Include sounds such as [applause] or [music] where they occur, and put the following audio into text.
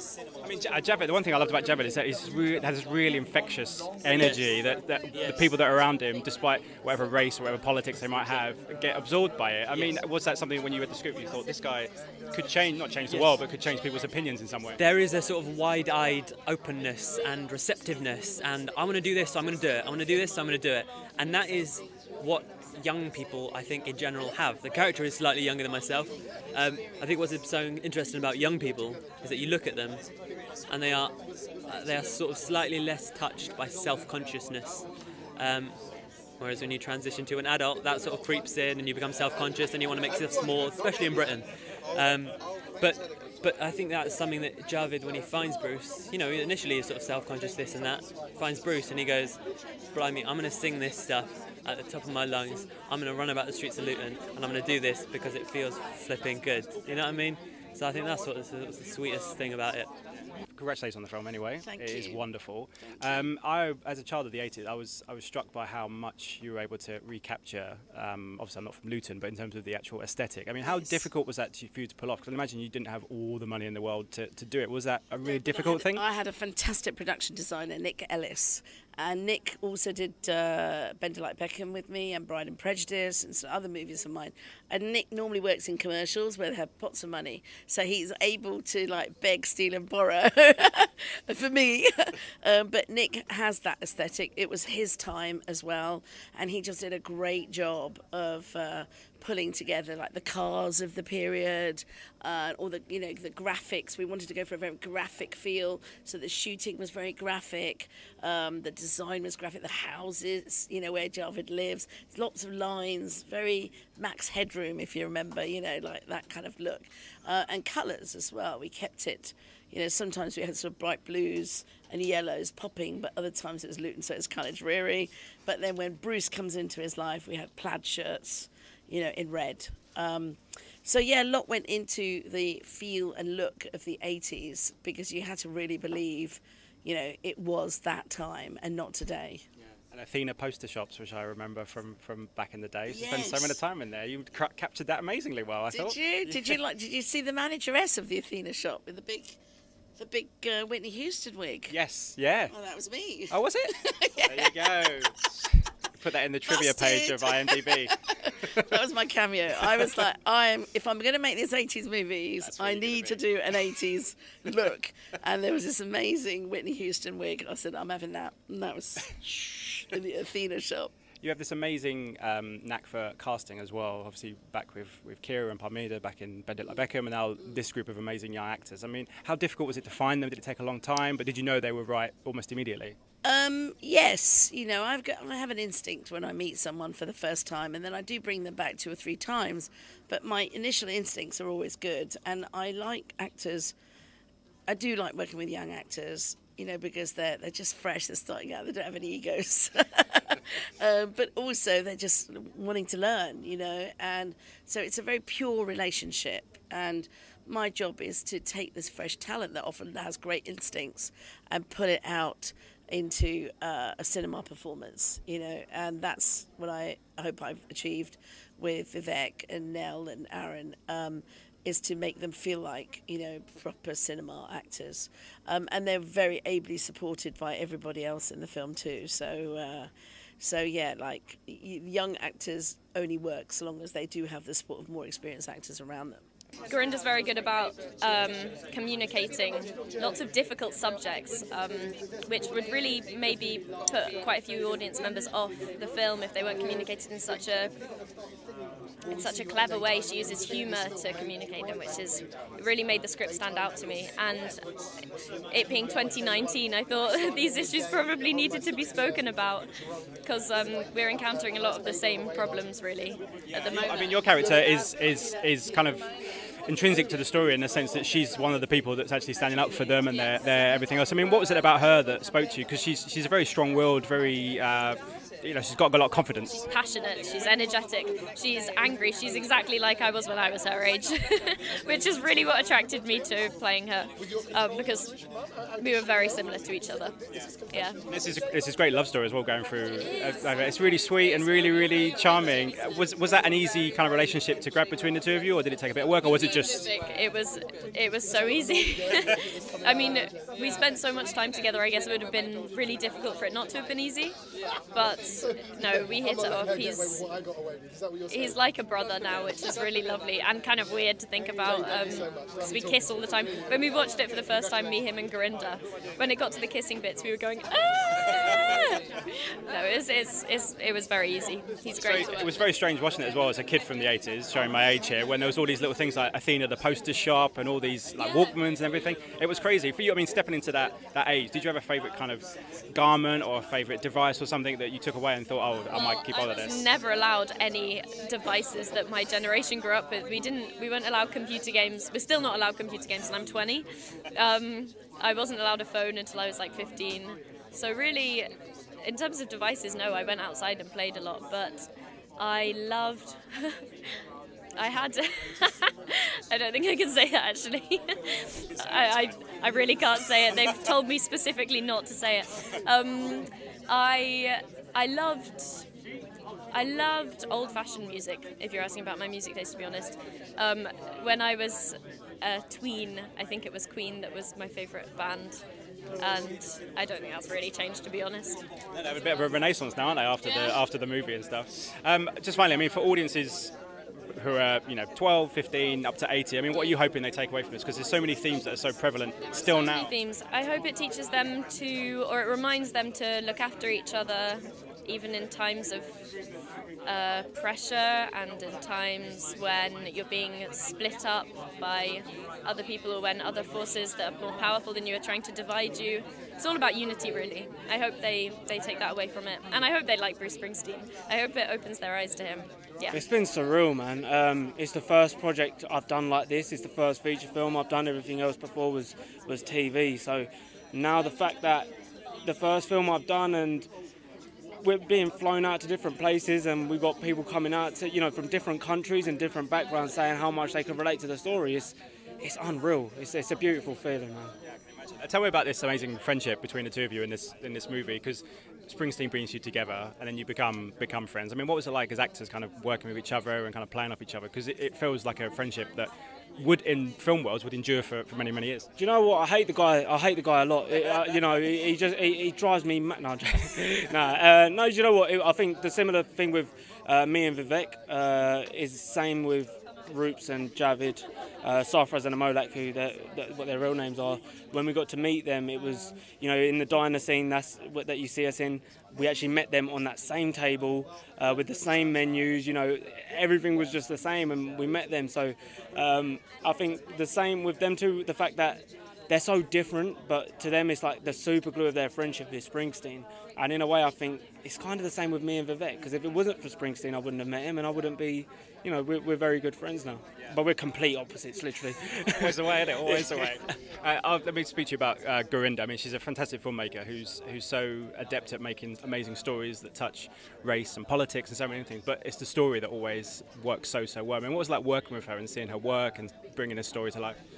I mean, uh, Javed, the one thing I loved about Javed is that he re- has this really infectious energy that, that the people that are around him, despite whatever race or whatever politics they might have, get absorbed by it. I mean, was that something when you read the script you thought this guy could change, not change the Yes. world, but could change people's opinions in some way? There is a sort of wide-eyed openness and receptiveness, and I want to do this, so I'm going to do it. I want to do this, so I'm going to do it. And that is what young people, I think, in general have. The character is slightly younger than myself. Um, I think what's so interesting about young people is that you look at them, and they are uh, they are sort of slightly less touched by self-consciousness. Um, Whereas when you transition to an adult, that sort of creeps in and you become self-conscious and you want to make yourself small, especially in Britain. Um, but but I think that's something that Javed, when he finds Bruce, you know, initially he's sort of self-conscious, this and that, finds Bruce and he goes, "Blimey, I'm going to sing this stuff at the top of my lungs. I'm going to run about the streets of Luton and I'm going to do this because it feels flipping good." You know what I mean? So I think that's what is the, what's the sweetest thing about it. Congratulations on the film, anyway. Thank It is you. wonderful. Um, I, as a child of the 80s, I was I was struck by how much you were able to recapture. Um, obviously, I'm not from Luton, but in terms of the actual aesthetic, I mean, how Yes. difficult was that to, for you to pull off? Because I imagine you didn't have all the money in the world to, to do it. Was that a really difficult thing? I had a fantastic production designer, Nick Ellis. And Nick also did uh, Bend It Like Beckham with me and Bride and Prejudice and some other movies of mine. And Nick normally works in commercials where they have pots of money. So he's able to like beg, steal, and borrow [laughs] for me. [laughs] um, but Nick has that aesthetic. It was his time as well. And he just did a great job of. Uh, pulling together like the cars of the period, uh, all the you know the graphics. We wanted to go for a very graphic feel, so the shooting was very graphic, um, the design was graphic, the houses, you know where Javed lives, lots of lines, very Max Headroom if you remember, you know like that kind of look, uh, and colours as well. We kept it. You know, sometimes we had sort of bright blues and yellows popping, but other times it was Luton, so it's kind of dreary. But then when Bruce comes into his life, we had plaid shirts you know, in red. Um, so yeah, a lot went into the feel and look of the 80s because you had to really believe, you know, it was that time and not today. And Athena poster shops, which I remember from, from back in the day. You spent so much time in there. You cra- captured that amazingly well, I Did thought. you? [laughs] Did you like? Did you see the manageress of the Athena shop with the big, the big uh, Whitney Houston wig? Yes, yeah. Oh, that was me. Oh, was it? [laughs] There you go. [laughs] Put that in the trivia page of IMDb. [laughs] that was my cameo. I was like, I'm if I'm going to make these 80s movies, I need to do an 80s look. And there was this amazing Whitney Houston wig. I said, I'm having that. And that was [laughs] in the Athena shop. You have this amazing um, knack for casting as well. Obviously, back with, with Keira and Parminder, back in Bend It Like Beckham, and now this group of amazing young actors. I mean, how difficult was it to find them? Did it take a long time? But did you know they were right almost immediately? Um, yes, you know, I've got I have an instinct when I meet someone for the first time, and then I do bring them back two or three times. But my initial instincts are always good, and I like actors. I do like working with young actors, you know, because they're they're just fresh, they're starting out, they don't have any egos. uh, [laughs] but also they're just wanting to learn, you know, and so it's a very pure relationship. And my job is to take this fresh talent that often has great instincts and put it out into uh, a cinema performance, you know, and that's what I hope I've achieved with Viveik and Nell and Aaron. Um, is to make them feel like you know proper cinema actors, um, and they're very ably supported by everybody else in the film too. So, uh, so yeah, like young actors only work so long as they do have the support of more experienced actors around them. Gurinder is very good about um, communicating lots of difficult subjects, um, which would really maybe put quite a few audience members off the film if they weren't communicated in such a in such a clever way. She uses humour to communicate them, which has really made the script stand out to me. And it being 2019, I thought [laughs] these issues probably needed to be spoken about because um, we're encountering a lot of the same problems really at the moment. I mean, your character is is is kind of intrinsic to the story in the sense that she's one of the people that's actually standing up for them and their, their everything else. I mean, what was it about her that spoke to you? Because she's she's a very strong-willed, very uh, you know, she's got a lot of confidence. She's passionate, she's energetic, she's angry, she's exactly like I was when I was her age, [laughs] which is really what attracted me to playing her um, because we were very similar to each other. Yeah. This is this is great love story as well going through. Uh, it's really sweet and really really charming. Was was that an easy kind of relationship to grab between the two of you, or did it take a bit of work, or was it just? It was it was so easy. [laughs] I mean, we spent so much time together. I guess it would have been really difficult for it not to have been easy, but [laughs] no, we hit it off. He's he's like a brother now, which is really lovely and kind of weird to think about because um, we kiss all the time. When we watched it for the first time, me, him, and Gurinder, when it got to the kissing bits, we were going. Ah! [laughs] No, it's, it's, it's, it was very easy. He's great. it was very strange watching it as well as a kid from the 80s, showing my age here, when there was all these little things like Athena, the poster shop, and all these like. Walkmans and everything. It was crazy for you. I mean, stepping into that that age, did you have a favourite kind of garment or a favourite device or something that you took away and thought, oh, I might keep all of this? Never allowed any devices that my generation grew up with. We didn't. We weren't allowed computer games. We're still not allowed computer games, and I'm 20. Um, I wasn't allowed a phone until I was like 15. So really, in terms of devices, no, I went outside and played a lot, but I loved. [laughs] I had. [laughs] I don't think I can say that actually. [laughs] I, I, I really can't say it. They've told me specifically not to say it. Um, I I loved I loved old-fashioned music. If you're asking about my music taste, to be honest, um, when I was a tween, I think it was Queen that was my favourite band and I don't think that's really changed to be honest. They have a bit of a renaissance now, aren't they, after yeah. the after the movie and stuff. Um, just finally, I mean, for audiences who are you know 12, 15, up to 80, I mean, what are you hoping they take away from this? Because there's so many themes that are so prevalent still so now. themes. I hope it teaches them to, or it reminds them to look after each other, even in times of uh, pressure and in times when you're being split up by other people or when other forces that are more powerful than you are trying to divide you. It's all about unity, really. I hope they, they take that away from it. And I hope they like Bruce Springsteen. I hope it opens their eyes to him. Yeah. It's been surreal, man. Um, it's the first project I've done like this. It's the first feature film I've done. Everything else before was, was TV. So now the fact that the first film I've done and we're being flown out to different places and we've got people coming out to, you know from different countries and different backgrounds saying how much they can relate to the story. It's it's unreal. It's, it's a beautiful feeling man. Uh, tell me about this amazing friendship between the two of you in this in this movie because Springsteen brings you together and then you become become friends. I mean what was it like as actors kind of working with each other and kind of playing off each other? Because it, it feels like a friendship that would in film worlds would endure for, for many many years. Do you know what? I hate the guy. I hate the guy a lot. It, uh, you know, he, he just he, he, drives me. Ma- no, no, [laughs] uh, no. Do you know what? I think the similar thing with uh, me and Viveik uh, is the same with Roops and Javed, uh, Sarfraz and Amolak, who what their real names are. When we got to meet them, it was you know in the diner scene that's what that you see us in. We actually met them on that same table uh, with the same menus. You know, everything was just the same, and we met them. So um, I think the same with them too. The fact that they're so different, but to them it's like the super glue of their friendship is Springsteen. And in a way, I think it's kind of the same with me and Viveik, because if it wasn't for Springsteen, I wouldn't have met him, and I wouldn't be, you know, we're, we're very good friends now. But we're complete opposites, literally. [laughs] Always the way, isn't it? Always the way. [laughs] Uh, let me speak to you about uh, Gurinder. I mean, she's a fantastic filmmaker who's who's so adept at making amazing stories that touch race and politics and so many things. But it's the story that always works so so well. I mean, what was it like working with her and seeing her work and bringing a story to life?